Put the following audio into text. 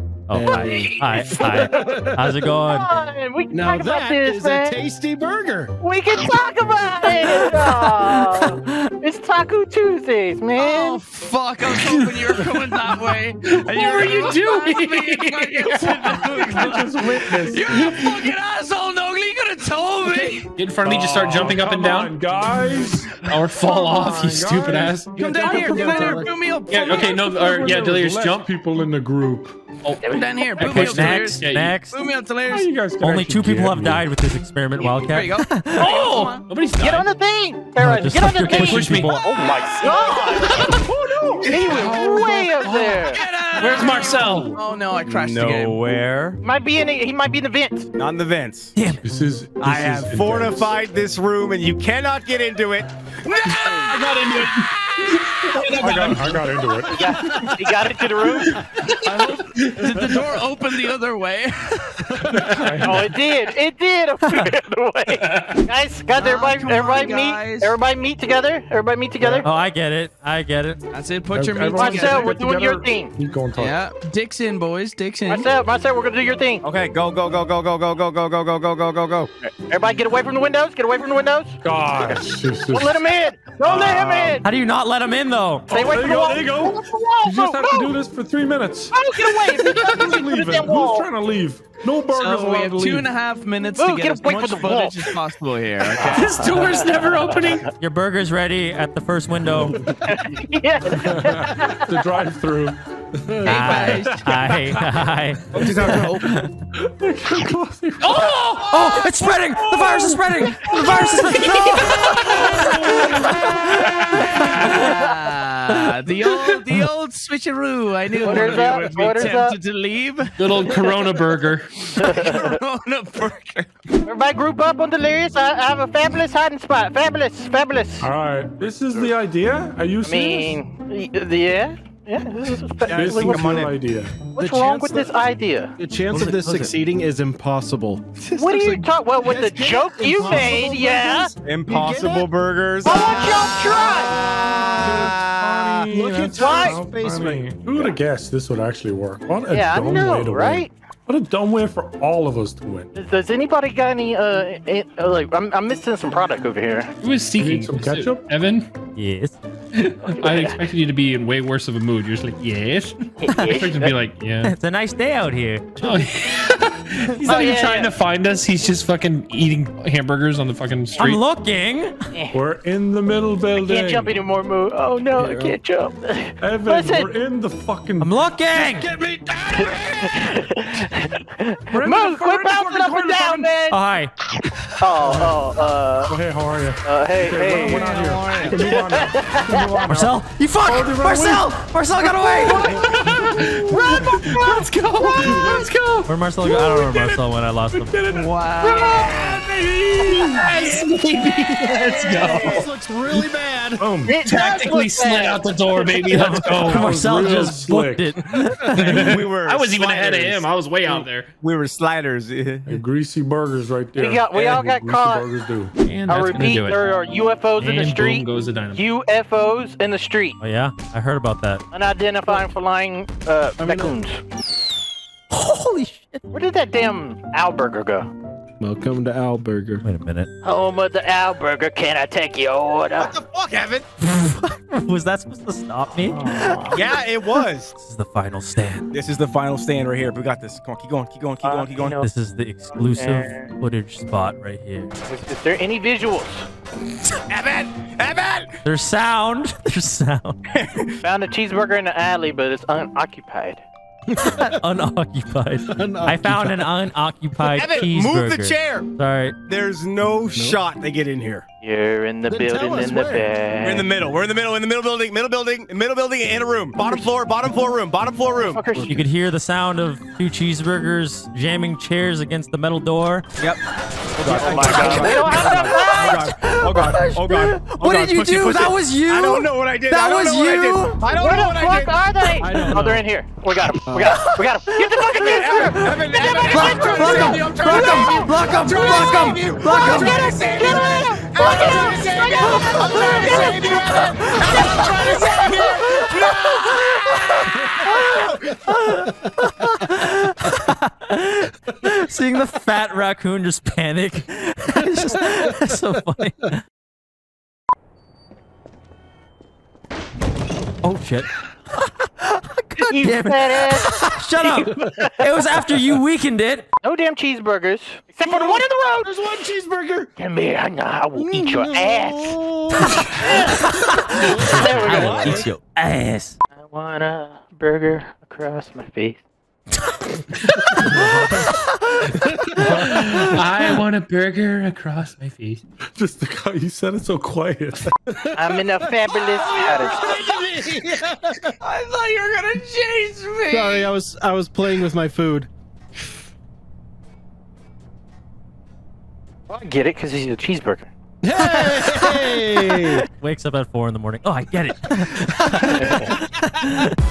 Oh, Hey. hi. Hi. Hi. How's it going? Come on, we can Now talk about that this, is man. a tasty burger. We can talk about it. Oh, it's Taco Tuesdays, man. Oh fuck! I was hoping you were coming that way. And what were you doing? You're a fucking asshole, Nogly. You could have told me. Get in front of me, just start oh, jumping up and Come on, down, guys. or fall off, you on, stupid guys. ass. Come down here. Come down here. Boot me up. Yeah, okay, no, uh, or yeah, Delirious, jump. people in the group. Oh, Come down here. Boot me up, next, Delirious. Next. Boot me up, Delirious. you guys can Only two people have died with this experiment, Wildcat. There you go. Oh, nobody's Get on the thing, Aaron. Get on the thing. pushing people. Oh my god! oh no! He was way up oh. there. Get out Where's Marcel? Oh no, I crashed the game. Nowhere. Might be in. A, he might be in the vent. Not in the vents. This is. This I is have intense. fortified this room and you cannot get into it. No! I got into it. I got, I got into it. He got, he got into the room. I hope did the door open the other way. Oh, it did. It did. the other way. Guys, guys, everybody, come on, everybody guys. meet. Everybody meet together. Everybody meet together. Oh, I get it. I get it. That's it. Put your meat Everyone Marcel, together. we're get doing your together. thing. Keep going, talk. Yeah, dicks in, boys. Dicks in. Marcel, Marcel, we're gonna do your thing. Okay, go, go, go, go, go, go, go, go, go, go, go, go, go, go. Everybody, get away from the windows. Get away from the windows. Gosh. Don't let him in. Don't let him in. How do you not let him in, though? Stay away There from you the go, wall. there you go. You just go, have to do this for three minutes. Oh, get away. Who's Get leaving? Who's trying to leave? No burgers So we allowed have to leave. and a half minutes Move, to get get as much from wall. footage as possible here. Okay. This door's never opening. Your burger's ready at the first window. Yeah. the drive-through. Hi. Hi. Hi. Oh! Oh, it's spreading! The virus is spreading! The virus is spreading! Ah, the old, the old switcheroo. I knew one Orders of you up, would be orders tempted to leave. Good old Corona burger. Corona burger. Everybody group up on Delirious. I, I have a fabulous hiding spot. Fabulous. Fabulous. All right, this is the idea. Are you I serious? mean, y- yeah. Yeah. This is this fabulous. is on idea. What's wrong with that- this idea? The chance of this succeeding is impossible. What are you talking? Well, with the joke you made, yeah. Impossible burgers. I want y'all try. Ah, Look at Why? Tom's face right Who would have guessed this would actually work? What a Yeah, I dumb know, way to right? Win. What a dumb way for all of us to win. Does, does anybody got any? Uh, uh, like I'm, I'm missing some product over here. Who is seeking? some Is it ketchup? Evan? Yes. I expected you to be in way worse of a mood. You're just like, yes. I expected to be like, yeah. It's a nice day out here. Oh, he's not Oh, even yeah, trying yeah. to find us. He's just fucking eating hamburgers on the fucking street. I'm looking. We're in the middle building. I Can't jump anymore, Moo. Oh no, I can't jump. Evan, Listen. we're in the fucking. I'm looking. Move, quit bouncing up and down, man. Oh, hi. Oh, oh, uh, Oh, hey, how are you? uh, hey, hey. We're not here. Move on now. Move on now. Marcel, you fuck! Marcel! Marcel got away! Let's go. Let's go. Where Marcel go? I don't know where Marcel went. I lost him. Wow. Yes, baby. Let's go. This looks really bad. Boom. It does Tactically slid bad. out the door, baby. Let's go. Marcel just slick. booked it. we were. I was even ahead of him. I was way out there. We were sliders. And greasy burgers right there. We got- we all got Greasy caught. burgers do. And I that's gonna repeat, do there are UFOs in the And street. boom goes the dynamite. UFOs in the street. Oh yeah, I heard about that. Unidentified flying uh, mean, raccoons. Holy shit! Where did that damn Al Burger go? Welcome to Al Burger. Wait a minute. Home of the Al Burger. Can I take your order? What the fuck, Evan? Was that supposed to stop me? Yeah, it was. This is the final stand. This is the final stand right here. We got this. Come on, keep going, keep going, keep Uh, going, keep going. you know- This is the exclusive footage spot right here. Is, is there any visuals? Evan! Evan! There's sound. There's sound. Found a cheeseburger in the alley, but it's unoccupied. Unoccupied. I found an unoccupied Evan, cheeseburger. move the chair. Sorry. There's no shot they get in here. You're in the Then building us in the where. back. We're in the middle. We're in the middle. In the middle building. Middle building. Middle building. In a room. Bottom floor. Bottom floor room. Bottom floor room. You could hear the sound of two cheeseburgers jamming chairs against the metal door. Yep. Oh, oh my god. They don't have oh enough lives! Oh god. Oh god. Oh What god. did oh you Push it, do? push That it. was you? I don't know what I did. That I don't was know what I you? did. I don't Where know what the I fuck did. are they? I don't Oh, they're know. in here. We got them. We got them. We got them. Get the fucking cheeseburger! Evan, Evan, Evan, Block, I'm trying to block save him, you. I'm block trying to save him, you. block him, I'm trying to save. Seeing the fat raccoon just panic. it's just it's so funny. Oh shit. God You damn it. Shut up. It was after you weakened it. No damn cheeseburgers. Except for the one in the road! There's one cheeseburger. Come here, I know I will eat your ass. there we go. Eat your ass. I want a burger across my face. I want a burger across my face. Just the guy, you said it so quiet. I'm in a fabulous oh, cottage. I thought you were gonna chase me. Sorry, I was I was playing with my food. I get it, because he's a cheeseburger. Hey! Wakes up at four in the morning. Oh, I get it.